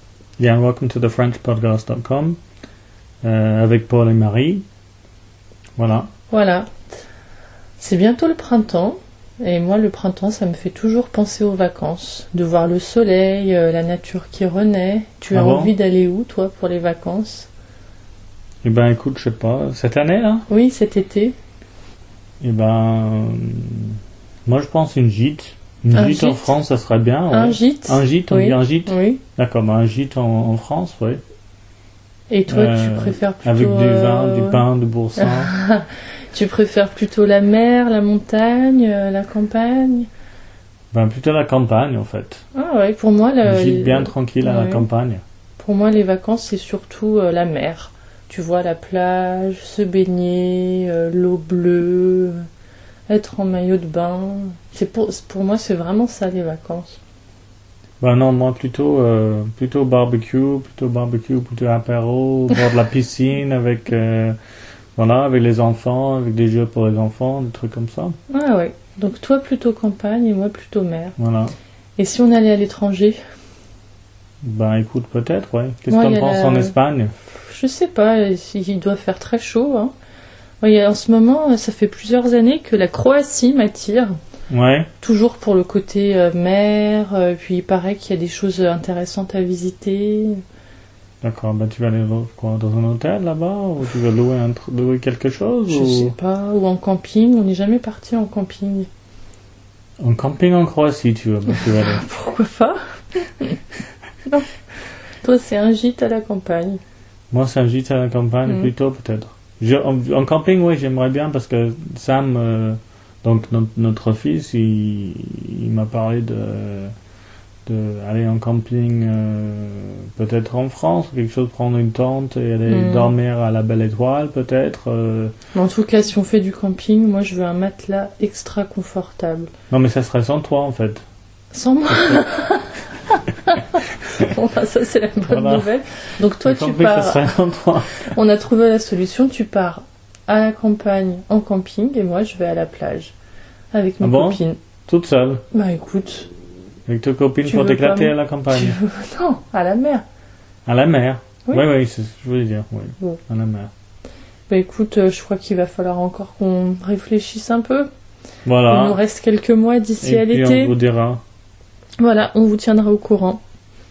Yeah, and welcome to the FrenchPodcast.com euh, avec Paul et Marie. Voilà. Voilà. C'est bientôt le printemps. Et moi, le printemps, ça me fait toujours penser aux vacances. De voir le soleil, euh, la nature qui renaît. Tu Ah as bon envie d'aller où, toi, pour les vacances Eh ben, écoute, je sais pas, cette année là, Oui, cet été. eh ben, euh, moi je pense une gîte. Une Un gîte, en gîte France, ça serait bien. Ah ouais. Un gîte Un gîte, on Oui. dit un gîte. Oui. D'accord, ben, un gîte en, en France, oui. Et toi, Euh, tu préfères plutôt... Avec du vin, euh, du pain, du boursin. Tu préfères plutôt la mer, la montagne, euh, la campagne ben, plutôt la campagne en fait. Ah ouais, pour moi... Une La, gîte bien tranquille à ouais. la campagne. Pour moi, les vacances, c'est surtout euh, la mer. Tu vois, la plage, se baigner, euh, l'eau bleue, euh, être en maillot de bain. C'est pour, c'est- pour moi, c'est vraiment ça, les vacances. Ben non, moi plutôt, euh, plutôt barbecue, plutôt barbecue, plutôt apéro, au bord de la piscine avec, euh, voilà, avec les enfants, avec des jeux pour les enfants, des trucs comme ça. Ah ouais. Donc, toi, plutôt campagne et moi, plutôt mer. Voilà. Et si on allait à l'étranger Ben écoute, peut-être, ouais. Qu'est-ce Moi, qu'on il y a pense la- en Espagne Je sais pas, euh, si- il doit faire très chaud. Hein. Ouais, en ce moment, euh, ça fait plusieurs années que la Croatie m'attire. Ouais. Toujours pour le côté euh, mer, euh, puis il paraît qu'il y a des choses euh, intéressantes à visiter. D'accord, ben tu vas aller dans, quoi, dans un hôtel là-bas ou tu vas louer, un tr- louer quelque chose Je ou... sais pas, ou en camping, on n'est jamais parti en camping. En camping en Croatie, tu veux, ben, tu vas aller. Pourquoi pas Non. Toi, c'est un gîte à la campagne. Moi, c'est un gîte à la campagne, Mhm. plutôt peut-être. Je- en, en camping, oui, j'aimerais bien parce que Sam, euh, donc no- notre fils, il, il m'a parlé de d'aller en camping euh, peut-être en France, quelque chose, prendre une tente et aller Mhm. dormir à la Belle Étoile peut-être. euh. Mais en tout cas, si on fait du camping, moi, je veux un matelas extra confortable. Non, mais ça serait sans toi en fait. Sans moi. bon, bah, ça, c'est la bonne Voilà. nouvelle. Donc, toi, Le tu camping, pars. ça serait sans toi. On a trouvé la solution. Tu pars à la campagne en camping et moi, je vais à la plage avec mes Ah bon copines. Toute seule, Bah, écoute. avec tes copines Tu pour veux pas t'éclater me- à la tu campagne. veux- Non, à la mer. À la mer. Oui. Oui, oui, c'est ce que je voulais dire, oui. Oui. À la mer. Bah écoute, euh, je crois qu'il va falloir encore qu'on réfléchisse un peu. Voilà. Il nous reste quelques mois d'ici Ah. Et à puis, l'été. on vous dira. Voilà, on vous tiendra au courant.